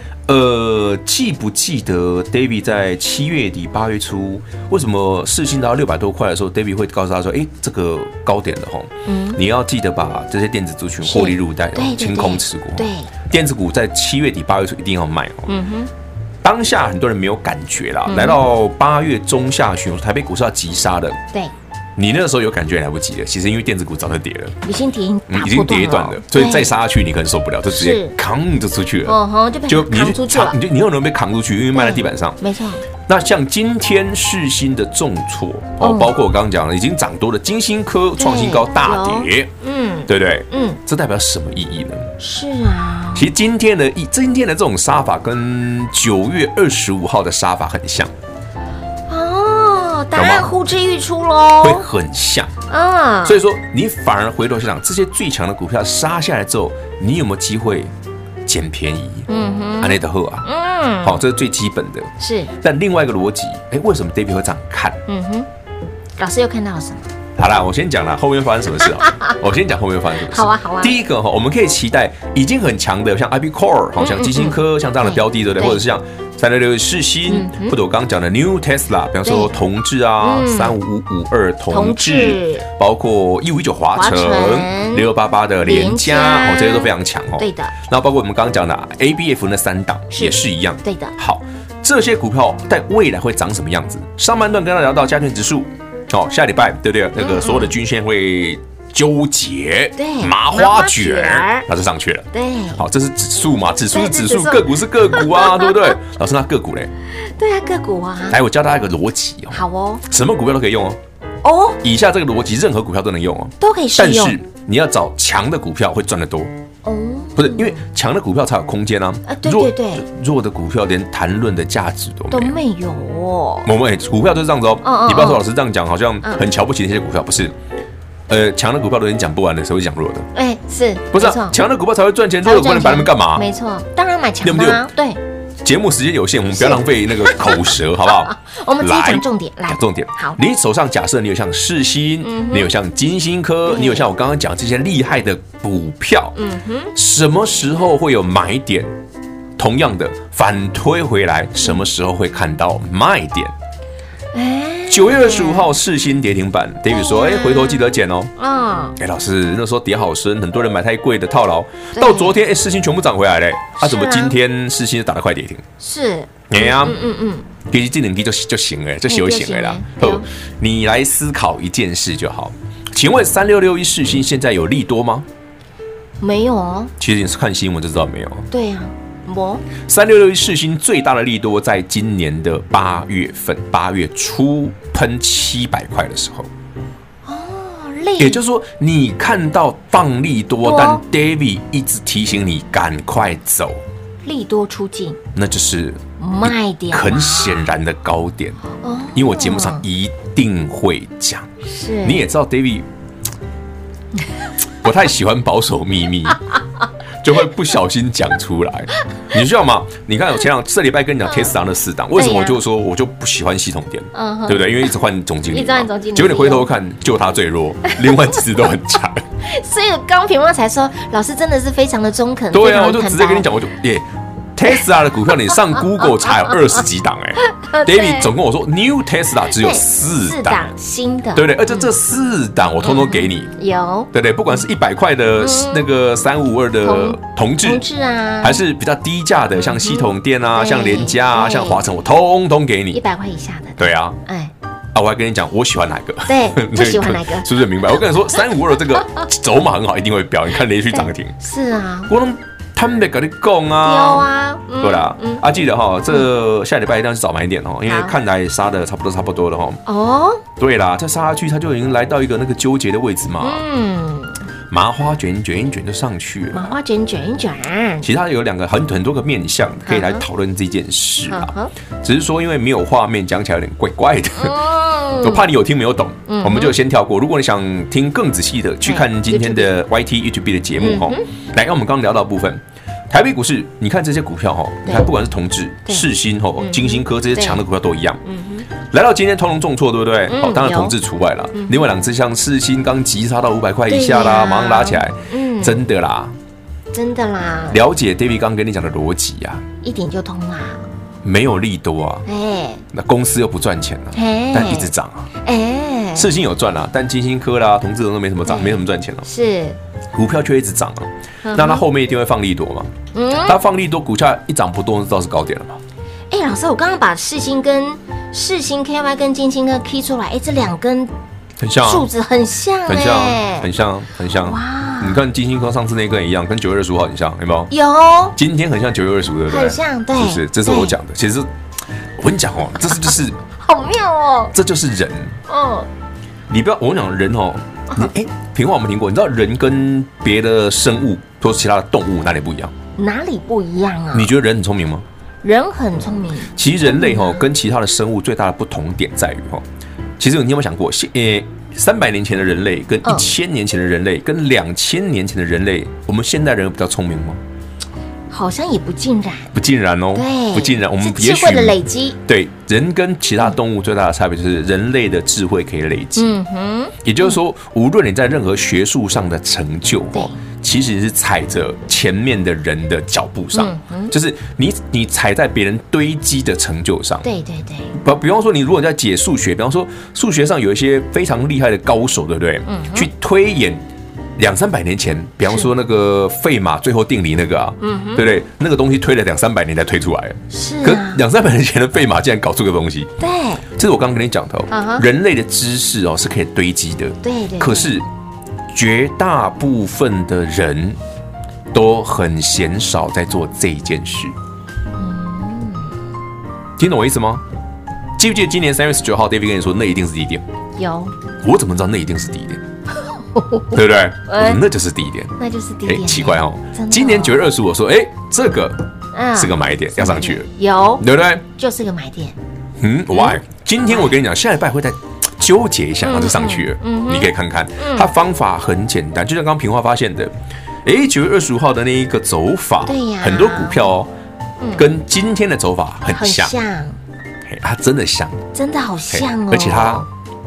呃，记不记得 David 在七月底八月初，为什么市信达到六百多块的时候，David 会告诉他说：“哎、这个高点了吼，你要记得把这些电子族群获利入袋哦嗯对对，对清空持股。对，嗯电子股在七月底八月初一定要卖哦。当下很多人没有感觉啦，来到八月中下旬，台北股市要急杀的，对，你那时候有感觉也来不及了。其实因为电子股早就跌了，已经跌打嗯，已破经跌断了，所以再杀下去你可能受不了，就直接是扛就出去对，哦了，吼，就被就扛出去了你，就你有能被扛出去，因为卖在地板上。没错，那像今天世新的重挫哦，嗯包括我刚刚讲了，已经涨多的金星科创新高大跌，嗯对不对？嗯，这代表什么意义呢？是啊，其实今天的一今天的这种杀法跟九月二十五号的杀法很像，哦，答干案嘛呼之欲出会喽，很像。啊，所以说，你反而回头想想，这些最强的股票杀下来之后，你有没有机会捡便宜？嗯哼，安内的后啊，嗯，好，这是最基本的。是，但另外一个逻辑，哎，为什么 David 会这样看？嗯哼，老师又看到了什么？好啦，我先讲啦，后面发生什么事 啊？我先讲后面发生什么事。好啊好啊第一个哈，我们可以期待已经很强的，像 IP Core，好像基星科，像这样的标的，对不嗯对？对或者是像三六六世新嗯，或者我刚刚讲的 New Tesla，比方说对同志啊，嗯三五五二同同志志，包括一五一九华华晨，晨六六八八的联联家，家哦，这些都非常强哦。对的。那包括我们刚刚讲的 ABF 那三档是也是一样。对的好，这些股票在未来会长什么样子？上半段跟大家聊到加权指数，哦，下礼拜对不对？那个所有的均线会纠结，对麻麻花花卷卷儿，那就上去了。对，好，这是指数嘛？指数是对指这数，指数个股是个 股啊，对不对？老师，那个股嘞？对啊，个股啊，来，我教大家一个逻辑哦，好哦，什么股票都可以用哦。哦，以下这个逻辑，任何股票都能用哦。都可以试但用是你要找强的股票会赚得多，哦。不是因为强的股票才有空间啊啊。对弱对对弱的股票连谈论的价值都都没有。没有哦。我们、欸、股票就是这样子哦，嗯嗯你不要说嗯老师这样讲，好像嗯很瞧不起那些股票，不是？呃，强的股票都已经讲不完了，谁会讲弱的？哎，是，不是、没错啊，强的股票才会赚钱，弱才会的股票赚钱你把他们干嘛？没错，当然买强对不的啊，对，节目时间有限，我们不要浪费那个口 舌，好不好？啊我们直接来讲重点，来讲，重点。好嗯你手上假设你有像世新，你有像金星科，对你有像我刚刚讲这些厉害的股票，嗯哼，什么时候会有买点？同样的反推回来，什么时候会看到卖点？哎，九月二十五号，世新跌停板，David 说：“哎，回头记得减哦。”嗯，哎，老师，那时候跌好深，很多人买太贵的套牢，到昨天哎，世新全部涨回来嘞。啊，怎么今天世新打得快跌停？是，哎呀，嗯嗯，哎其实这两题就就行了，就修行了啦。嗯就行了哦，你来思考一件事就好。请问三六六一世新现在有利多吗？没有哦，其实你是看新闻就知道没有。对啊呀、我三六六一世新最大的利多在今年的八月份，八月初喷七百块的时候，哦累，也就是说你看到放利多，多但 David 一直提醒你赶快走，利多出尽，那就是卖掉啊，很显然的高点，哦，因为我节目上一定会讲。是你也知道 David 不太喜欢保守秘 密，就会不小心讲出来。你知道吗？你看我前两这礼拜跟你讲 Tesla 那四档，为什么我就说我就不喜欢系统点嗯，哼对不对？因为一直换总经理嘛，一直换总经理结果你回头看，就他最 弱，另外几只都很强。所以刚评论才说老师真的是非常的中肯，对非常啊，地我就坦直接跟白你讲，我就耶。Tesla 的股票，你上 Google 查有二十几档 哎、David 总跟我说，New Tesla 只有对四哦四档，档新的，对不对？而且这四档我通通给你，有对不对？不管是一百块的那个三五二的同志嗯同，志啊，嗯还是比较低价的，像系统店啊，对像联家啊，对像华晨，我通通给一你。百块以下的，对啊，哎，啊，我还跟你讲，我喜欢哪 个？ 对那个不喜欢哪个是不是明白？我跟你说，三五二 这个走马很好，一定会飙。你看连续涨停，是啊，我能他们得跟你讲丢啊。啊，嗯对啦，嗯，啊，记得哈，这下礼拜一定要去早买一点哦，因为好看来杀的差不多差不多了哈。哦，对啦，再杀下去它就已经来到一个那个纠结的位置嘛，嗯，麻花卷一卷一卷就上去了。麻花卷卷一卷，其他有两个很很多个面向可以来嗯哼讨论这件事嗯啊，哼，只是说因为没有画面，讲起来有点怪怪的。我嗯，怕你有听没有懂，嗯哼嗯我们就先跳过。如果你想听更仔细的，去看今天的 YT YouTube 的节目哈。来，那我们刚刚聊到的部分，台北股市，你看这些股票哈，你看不管是同志、对嗯世新哈、金星科这些对强的股票都一样。嗯来到今天通通重挫，对不对？嗯哦，当然有嗯同志除外啦。另外两只像世新刚急杀到五百块以下啦，对呀马上拉起来，嗯真的啦。哼，真的啦，了解 David 刚跟你讲的逻辑呀、一点就通啦，没有利多啊，哎，那公司又不赚钱啊，嘿但一直涨啊。哎，世新有赚啦、但金星科啦、同志都没什么涨，没什么赚钱了、是，股票却一直涨啊。那它后面一定会放利多嘛？嗯，它放利多，股价一涨不动，知道是高点了嘛？哎，老师，我刚刚把世星跟世星 KY 跟金星跟 K 出来，哎，这两根很像、数啊，字很像，很像啊，哎很像啊，很像啊。哇你看金星科上次那根也一样，跟九月二十五号很像，有没有？有，今天很像九月二十五，对不对？很像对是不是？这是我对讲的。其实我跟你讲哦，这是就是好妙哦，这就是人，嗯，你不要，我跟你讲人哦，你啊哎，平话我们听过，你知道人跟别的生物或其他的动物哪里不一样？哪里不一样啊？你觉得人很聪明吗？人很聪明，其实人类哈、跟其他的生物最大的不同点在于哈、其实你有没有想过，现呃三百年前的人类跟嗯一千年前的人类跟两千年前的人类，我们现代人有比较聪明吗？好像也不尽然，不尽然哦，对，不尽然，我们是也智许慧的累积，对人跟其他动物最大的差别就是人类的智慧可以累积，嗯哼，也就是说，无论你在任何学术上的成就对哦，其实是踩着前面的人的脚步上嗯，嗯就是你你踩在别人堆积的成就上。对对对，不，比方说你如果在解数学，比方说数学上有一些非常厉害的高手，对不对？嗯，去推演。两三百年前，比方说那个费马最后定理那个啊，嗯、对不对？那个东西推了两三百年才推出来，是可啊，两三百年前的费马竟然搞出个东西，对这是我刚刚跟你讲的、哦嗯哼人类的知识哦是可以堆积的，对对，可是绝大部分的人都很鲜少在做这一件事。听懂我意思吗？记不记得今年三月十九号，David 跟你说那一定是低点？有，我怎么知道那一定是低点？对不对？我说那就是低点。那就是低哎，点，奇怪哦真的哦，今年九月二十五，我说哎，这个嗯是个买点，要上去了，有，对不对？就是个买点，嗯，why？今天我跟你讲，下礼拜会再纠结一下，嗯啊然后就上去了。你可以看看，它方法很简单，就像刚刚平花发现的，诶，九月二十五号的那一个走法，对呀嗯很多股票哦，跟今天的走法很很像，像，嘿它真的像，真的好嘿像哦，而且它。